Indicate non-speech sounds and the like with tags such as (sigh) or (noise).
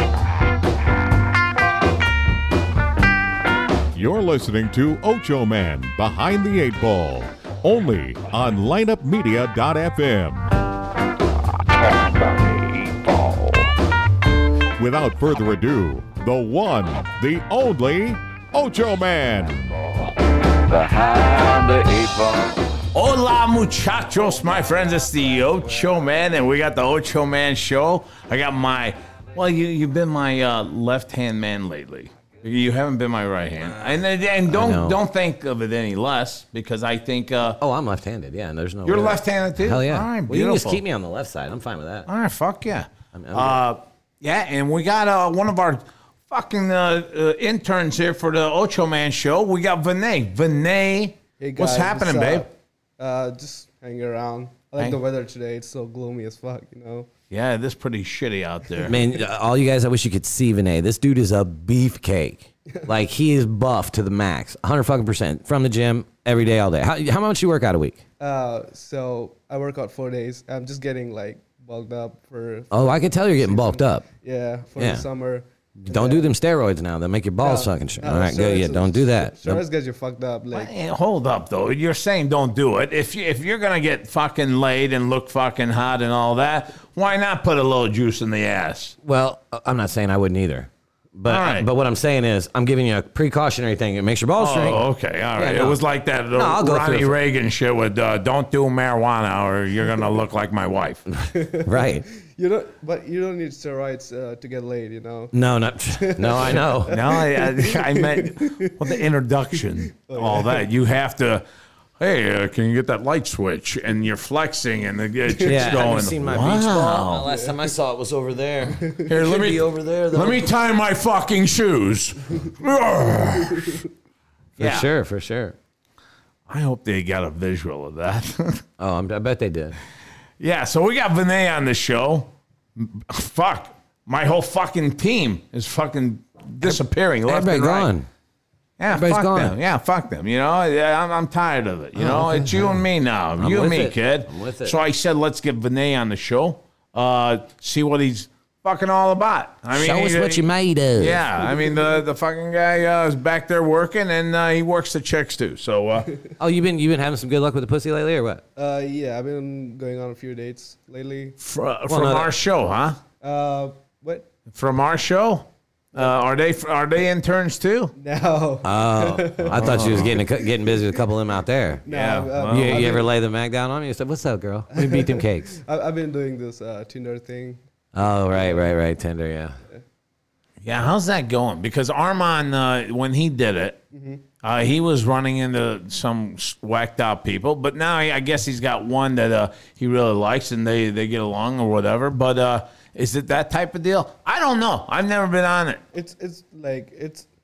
You're listening to Ocho Man Behind the Eight Ball, only on lineupmedia.fm. Without further ado, the one, the only Ocho Man. Behind the eight ball. Hola, muchachos, my friends. It's the Ocho Man, and we got the Ocho Man show. I got my, well, you, you've been my uh, left hand man lately. You haven't been my right hand, and and- and know. don't don't think of it any less because I think uh, Oh, I'm left-handed. Yeah, and there's no. you're way- left handed too. Hell yeah. All right, well, you can just beautiful. keep me on the left side. I'm fine with that. All right, fuck yeah. I'm uh, yeah, and we got uh, one of our fucking uh, uh, interns here for the Ocho Man show. We got Vinay. Vinay, Hey guys, what's happening, what's babe? up? Uh, just hanging around. I like Hang- the weather today. It's so gloomy as fuck, you know. Yeah, this pretty shitty out there. Man, uh, all you guys, I wish you could see Vinay. This dude is (laughs) a beefcake. like he is buff to the max, 100 fucking percent from the gym every day, all day. How, how much you work out a week? Uh, so I work out four days. I'm just getting like bulked up for Oh, I can tell you're getting bulked up. yeah for Yeah. the summer. uh, Don't do them steroids now. They make your balls sucking shit. all right, good. Yeah, don't do that. Sure, Nope. gets you fucked up. Like Hey, Hold up, though. You're saying don't do it. If you, if you're gonna get fucking laid and look fucking hot and all that, why not put a little juice in the ass? Well, I- I'm not saying I wouldn't either. But, All right. but what I'm saying is, I'm giving you a precautionary thing. It makes your balls shrink. Oh, okay, all right. no. It was like that uh, I'll go Ronnie through it. Reagan shit with uh, "Don't do marijuana or you're (laughs) gonna look like my wife." Right. you don't, but you don't need steroids uh, to get laid, you know. No, (laughs) not, no, I know. (laughs) No, I, I, I meant well, the (laughs) introduction, Oh, all that. You have to. Hey, uh, can you get that light switch? And you're flexing, and the uh, chick's Yeah, I going. haven't seen my beach ball. The last time I saw it was over there. (laughs) Here, let Should me be over there, though. Let me tie my fucking (laughs) shoes. yeah, For sure, for sure. I hope they got a visual of that. (laughs) Oh, I'm, I bet they did. yeah, so we got Vinay on the show. Fuck, my whole fucking team is fucking disappearing. Left Everybody and right. gone. Yeah, Everybody's fuck gone. Oh, them. Yeah, fuck them. You know, yeah, I'm, I'm tired of it. You know, it's you and me now. you and with me, it. kid. I'm with it. So I said, let's get Vinay on the show. Uh, see what he's fucking all about. I mean, Show us he- what you made of. Yeah, I mean the the fucking guy uh, is back there working, and uh, he works the chicks too. So uh, (laughs) Oh, you been you been having some good luck with the pussy lately, or what? Uh, yeah, I've been going on a few dates lately. fr- from no, our that- show, huh? Uh, what? (laughs) From our show, uh, are they are they interns too? Now, Uh, Oh. I thought you was getting a, cou- getting busy with a couple of them out there. uh, yeah, You, well, you ever lay the mag down on me? You said, "What's up, girl? We beat them (laughs) cakes." I, I've been doing this uh, Tinder thing. Oh, right, right, right. Tinder, yeah. Yeah, how's that going? Because Armand, uh, when he did it, uh, he was running into some s- whacked out people. But now I I guess he's got one that uh, he really likes, and they they get along or whatever. But uh, is it that type of deal? I don't know. I've never been on it. it's it's like it's